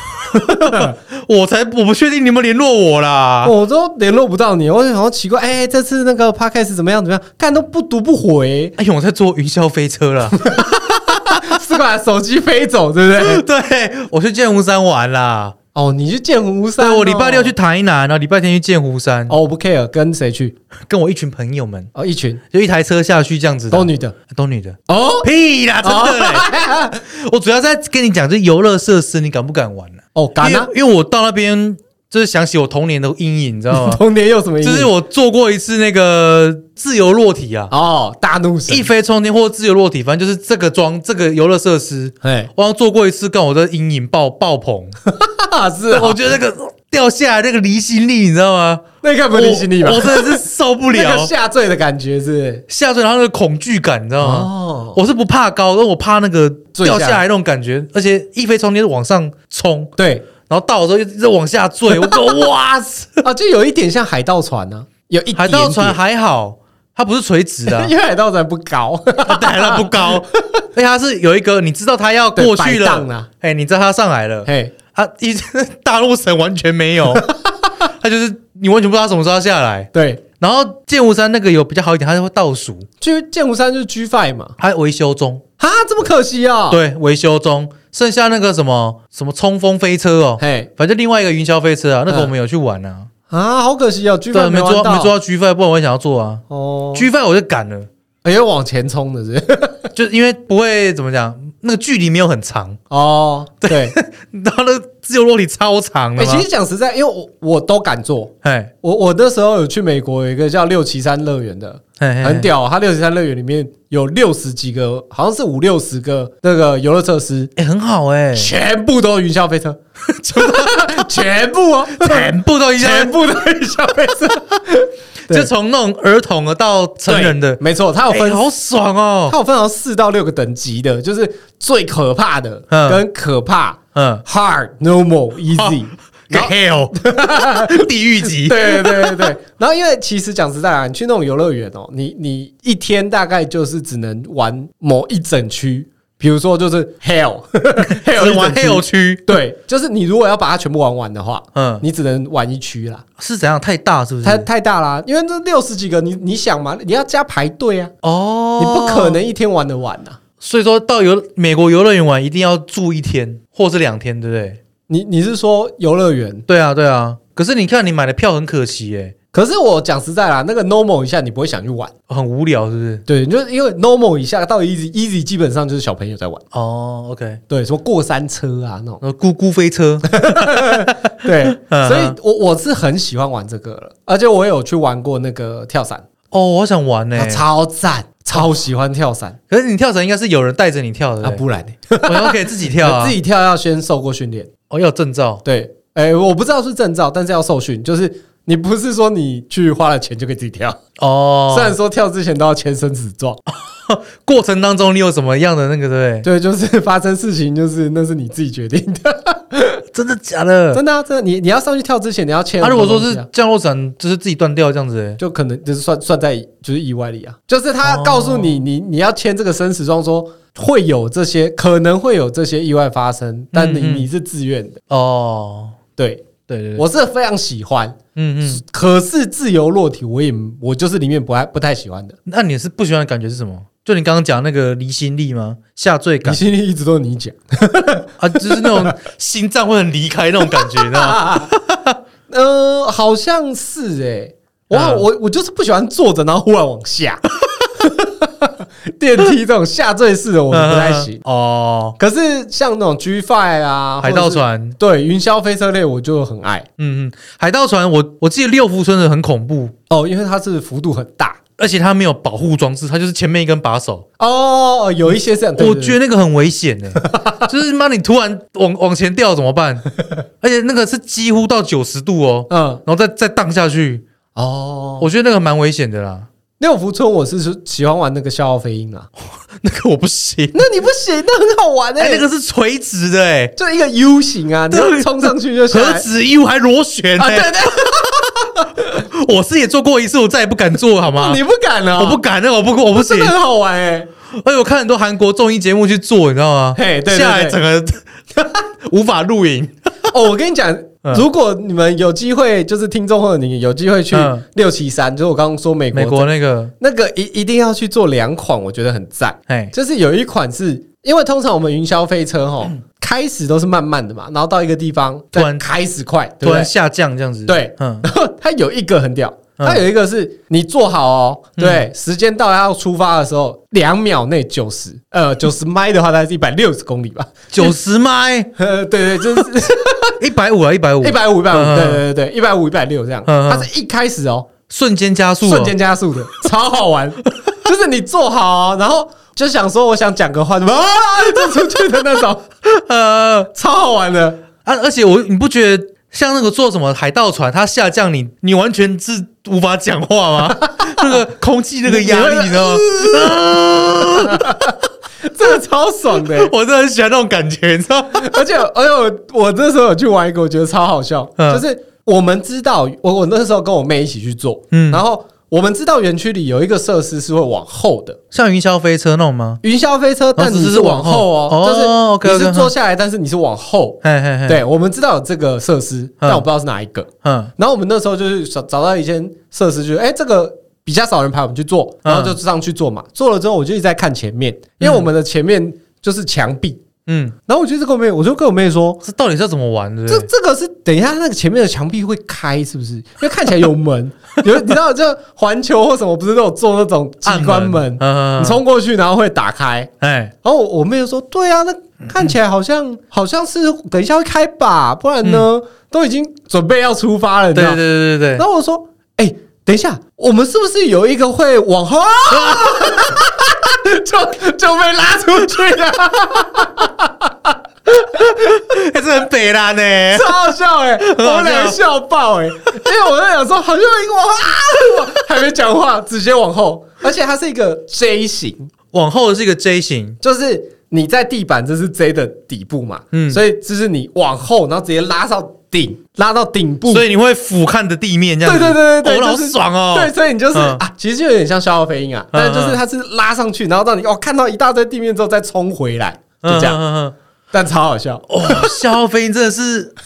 我才我不确定你们联络我啦。，哦我都联络不到你，我就想说奇怪，哎、这次那个 podcast 怎么样？怎么样？看都不读不回 哎呦，我在坐云霄飞车了。是吧？手机飞走，对不 对？对，我去剑湖山玩啦。哦，你去剑湖山、对，哦，我礼拜六去。台南，然后礼拜天去剑湖山，哦，我不 care，跟谁去？跟我一群朋友们，哦，一群就一台车下去这样子的，都女哦的。都女的。哦，屁啦，真的嘞！ 我主要在跟你讲，就是游乐设施，你敢不敢玩呢、哦，敢啊！因为因为我到那边，就是想起我童年的阴影，你知道 吗？童年有什么意就思？哦是我做过一次那个自由落体啊，哦，大怒神一，飞冲天或者自由落体，反正就是这个装这个游乐设施， 哎，我好像做过一次，跟我的阴影爆爆棚。是啊 我觉得那个掉下来那个离心力，你知道吗？ 那个不离心力吧我？我真的是受 不那个了，下坠的感觉 是下坠然后那个恐惧感，你知道吗？哦，我是不怕高，但我怕那个坠下掉来下来那种感觉，而且一飞冲天是往上冲， 对然后到的时候又一直往下坠，我靠，哇塞！啊，就有一点像海盗船呢，有一点海盗船点还好，它不是垂直的、啊 ，因为海盗船不高， 它当然不高，而且它是有一个，你知道它要过 对去摆荡了啊，哎、你知道它上来了，嘿，啊，一 大陆神完全没 有，它就是你完全不知道它什么时候要下来。对，然后剑湖山那个有比较好一点，它会倒数，去剑湖山就是 G Five 嘛，还维修中，啊，这么可惜啊，，对，维修中。剩下那个什么什么冲锋飞车哦，嘿反正另外一个云霄飞车啊，那个嗯我们有去玩啊，啊，好可惜哦，G 对， Five 没玩做到，没做到 G five，不然我也想要做啊。哦， G five 我就赶了，哎要往前冲的 是，就因为不会怎么讲，那个距离没有很长，哦，对，然后那个自由落体超长的哎，嘛，其实讲实在，因为我我都敢做。哎我我那时候有去美国，有一个叫六旗山乐园的，哎哎很，屌、啊它六十三乐园里面有六十几个，好像是五六十个那个游乐设施，哎很好 哎，全部都云霄飞车，全部哦， 全部都一下，全部都云霄飞车，对就从那种儿童的到 成人的对，没错，它有哎分。好爽哦，它有分好像四到六个等级的，就是最可怕的嗯跟可怕、嗯 hard、normal、easy，然哦后 hell，地狱级，对对对对对。 然后因为其实讲实在啊，你去那种游乐园哦，你你一天大概就是只能玩某一整区，比如说就是 Hell 只 Hell 玩一整 Hell 区区，对，就是你如果要把它全部玩完的话，嗯，你只能玩一区啦，是怎样？太大是不是？太太大啦，因为这六十几个，你你想嘛，你要加排队啊，哦，你不可。能一天玩得完啊呐、所以说到游美国游乐园玩一定要住一天或是两天，对不对？你你是说游乐园？对啊，对啊。可是你看你买的票很可惜耶、可是我讲实在啦，那个 normal 一下你不会想去玩，很无聊，是不是？对，你就是因为 normal 一下到 easy easy 基本上就是小朋友在玩，哦，OK。对，什么过山车啊那种，那咕咕呃 飞车， 对，嗯所以我我是很喜欢玩这个了，而且我有去玩过那个跳伞，哦，我想玩呢、啊超赞，超喜欢跳伞可是你跳绳应该是有人带着你跳的，啊，对不不然呢？对，我我可以自己跳啊，自己跳要先受过训练。哦要有证照，对，哎、我不知道是证照，但是要受训，就是你不是说你去花了钱就可以自己跳，哦，虽然说跳之前都要签生死状，过程当中你有什么样的那个对对，就是发生事情就是那是你自己决定的，不对？真的假 的？真的、啊，真的，你你要上去跳之前你要签他、很如多果东说西啊、是降落伞，就是自己断掉这样子、欸，就可能就是算算在就是意外里啊，就是他哦告诉你你你要签这个生死状说。会有这些，可能会有这些意外发生，但你嗯嗯你是自愿的，哦，对对对对，我是非常喜欢，嗯嗯，可是自由落体我也我就是里面不爱不太喜欢的，那你是不喜欢的感觉是什么？就你刚刚讲那个离心力吗？下坠你感心里一直都是你讲。啊，就是那 种心脏会很离开那种感觉，你知道 吗？呃，好像是哎、我、嗯我我就是不喜欢坐着，然后忽然往下， 电梯这种下坠式的我们不太行嗯。哦，可是像那种 G Five 啊，海盗船或者是，对云霄飞车类我就很爱嗯嗯，海盗船，我我记得六福村的很恐怖，哦，因为它是幅度很大而且它没有保护装置，它就是前面一根把手，哦，有一些是这样，对我对觉得那个很危险 呢、就是妈你突然往往前掉怎么办？而且那个是几乎到九十度哦，对嗯然后再再荡下去，哦，我觉得那个蛮危险的啦，六福村我是喜欢玩那个消耗飞鹰 啊，那个我不行，那你不行，那很好玩哎、哎、那个是垂直的哎、就一个 U 型啊，你要冲上去就下何来止 U 还螺旋、欸、啊，对对我是也做过一次，我再也不敢做，好吗？你不敢啊？我不敢，那我不，我不行真。的很好玩哎、而且我看很多韩国综艺节目去做，你知道吗？嘿对对下来对整个 无法录影。哦，我跟你讲 嗯，如果你们有机会，就是听众或者你有机会去嗯六七三，就是我刚刚说美国美国那个，那个一一定要去做两款，我觉得很赞。哎，就是有一款是因为通常我们云霄飞车哈，嗯开始都是慢慢的嘛，然后到一个地方突然再开始快，对突不然对？下降这样子。对嗯，然后 它有一个很屌，嗯它有一个是你做好哦，对，时间到要出发的时候，两秒内九十， 呃，九十迈的话，大概是一百六十公里吧。 九十迈，呃，对对， 就是一百五啊，一百五，一百五、一百五，嗯对对对对，一百五、一百六这样。嗯嗯它是一开始哦，瞬间加速哦， 瞬间加速的，超好玩。就是你做好哦，然后就想说我想讲个话，什么啊，就出去的那种，呃超好玩的。啊！而且我，你不觉得像那个做什么海盗船，它下降你，你完全是无法讲话吗？ 那个空气那个压力，你知道吗？ 这个超爽的、我真的很喜欢那种感觉，你知道吗？而且而且我我那时候有去玩一个，我觉得超好笑，嗯就是我们知道，我我那时候跟我妹一起去做，嗯然后我们知道园区里有一个设施是会往后的， 像云霄飞车那种吗？云霄飞车，但只你哦是是往往后后哦哦，就是你 OK，OK，嗯是坐下来，但是你是往后。嘿嘿嘿，，对，我们知道有这个设施，但我不知道是哪一个。嗯，然后我们那时候就是找找到一间设施，就是哎，这个比较少人排，我们去做，嗯然后就上去做嘛。做了之后，我就一直在看前面，因为我们的前面就是墙壁。嗯，然后我就一直跟我妹，我就跟我妹说，这到底是要怎么玩的？这这个是等一下那个前面的墙壁会开是不是？因为看起来有门， 有你知道，就环球或什么不是都有做那种机按关门，嗯，你冲过去然后会打开。哎，然后我我妹就说：“对啊，那嗯看起来好像好像是等一下会开吧，不然呢、都已经准备要出发了，你对知道嗯对对对然对，后我说：“哎、等一下，我们是不是有一个会往后？”啊 就就被拉出去了，哎， 这很北啦呢， 超好笑哎、我们两个笑爆哎、因为我在想说，好像有一个往后啊，我还没讲话，直接往后，而且它是一个 J 型，往后的是一个 J 型，就是你在地板，这是 J 的底部嘛，嗯所以就是你往后，然后直接拉到顶，拉到顶部，所以你会俯瞰的地面这样对对子，对对对，哦就好是爽哦，对，所以你就是、嗯啊，其实就有点像消耗飞鹰啊，但是就是它是拉上去，然后让你哦看到一大堆地面之后再冲回来，就这样，嗯嗯嗯但超好笑，嗯哦，消费真的是，